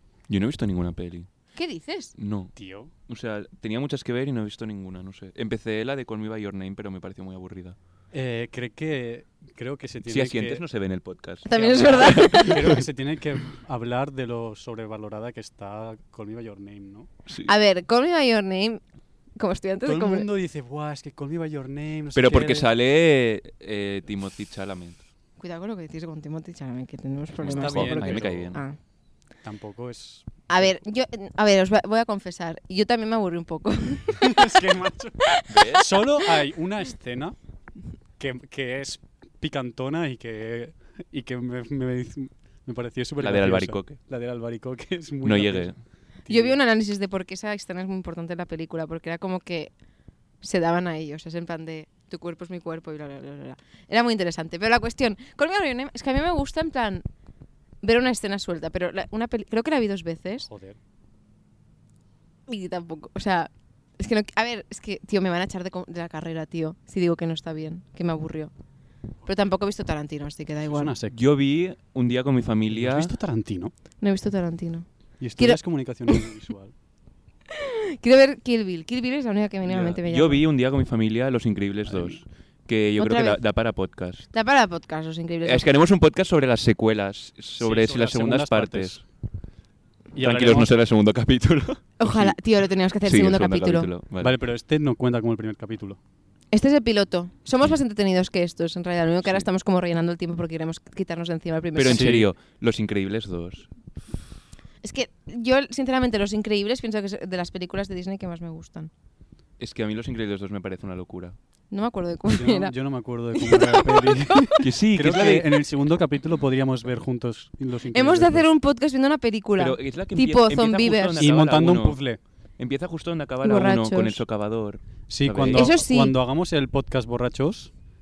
Yo no he visto ninguna peli. ¿Qué dices? No. Tío. O sea, tenía muchas que ver y no he visto ninguna, no sé. Empecé la de Call Me By Your Name, pero me pareció muy aburrida. Eh, creo que creo que se tiene Si que asientes, no se ve en el podcast. También es verdad. creo que se tiene que hablar de lo sobrevalorada que está Call Me By Your Name, ¿no? Sí. A ver, Call Me By Your Name, como estudiante Todo de el comun- mundo dice, "Buah, es que Call Me By Your Name." no sé Pero qué". porque sale eh, Timothy Chalamet. Cuidado con lo que decís con Timothy Chalamet, que tenemos problemas. Está Joder, bien, a mí me pero cae bien. Ah. Tampoco es A ver, yo, a ver, os va- voy a confesar. Yo también me aburrí un poco. es que macho. ¿Ves? Solo hay una escena que, que es picantona y que, y que me, me- me pareció súper La del graciosa. albaricoque. La del albaricoque es muy No graciosa. llegué. Yo vi Tío, un análisis de por qué esa escena es muy importante en la película, porque era como que se daban a ellos. Es en plan de tu cuerpo es mi cuerpo y bla, bla, bla, bla. bla. Era muy interesante. Pero la cuestión con Your Name es que a mí me gusta en plan ver una escena suelta, pero la- una peli- creo que la vi dos veces Joder. y tampoco, o sea, es que no, a ver, es que, tío, me van a echar de, co- de la carrera, tío, si digo que no está bien, que me aburrió. Pero tampoco he visto Tarantino, así que da Es una igual. secta. Yo vi un día con mi familia. ¿Has visto Tarantino? No he visto Tarantino. Y Quiero- estudias comunicación audiovisual. Quiero ver Kill Bill. Kill Bill es la única que mínimamente Ya. me llama. Yo vi un día con mi familia Los Increíbles 2, que yo Otra creo que da, vez. da para podcast. Da para podcast, los increíbles. Es que haremos un podcast sobre las secuelas, sobre, Sí, si las segundas, partes. Y Tranquilos, no hablaremos- será el segundo capítulo. Ojalá, tío, lo teníamos que hacer Sí, el segundo, segundo capítulo. Vale. Vale, pero este no cuenta como el primer capítulo. Este es el piloto. Somos más entretenidos que estos, en realidad. Lo único que ahora Sí. estamos como rellenando el tiempo porque queremos quitarnos de encima el primer Pero en Sí. serio, Los Increíbles 2. Es que yo, sinceramente, Los Increíbles pienso que es de las películas de Disney que más me gustan. Es que a mí Los Increíbles 2 me parece una locura. No me acuerdo de cuál Yo era. no, yo no me acuerdo de cómo era la peli. Que este- sí, Creo es la de- que en el segundo capítulo podríamos ver juntos los Hemos Increíbles de hacer dos. un podcast viendo una película. Pero es la que Tipo empieza, empieza Zombievers. justo donde Y acaba la montando un uno. puzzle. Empieza justo donde acaba Y la 1 borrachos. con el socavador. Sí, ¿Sabéis? cuando, Eso sí. cuando hagamos el podcast borrachos,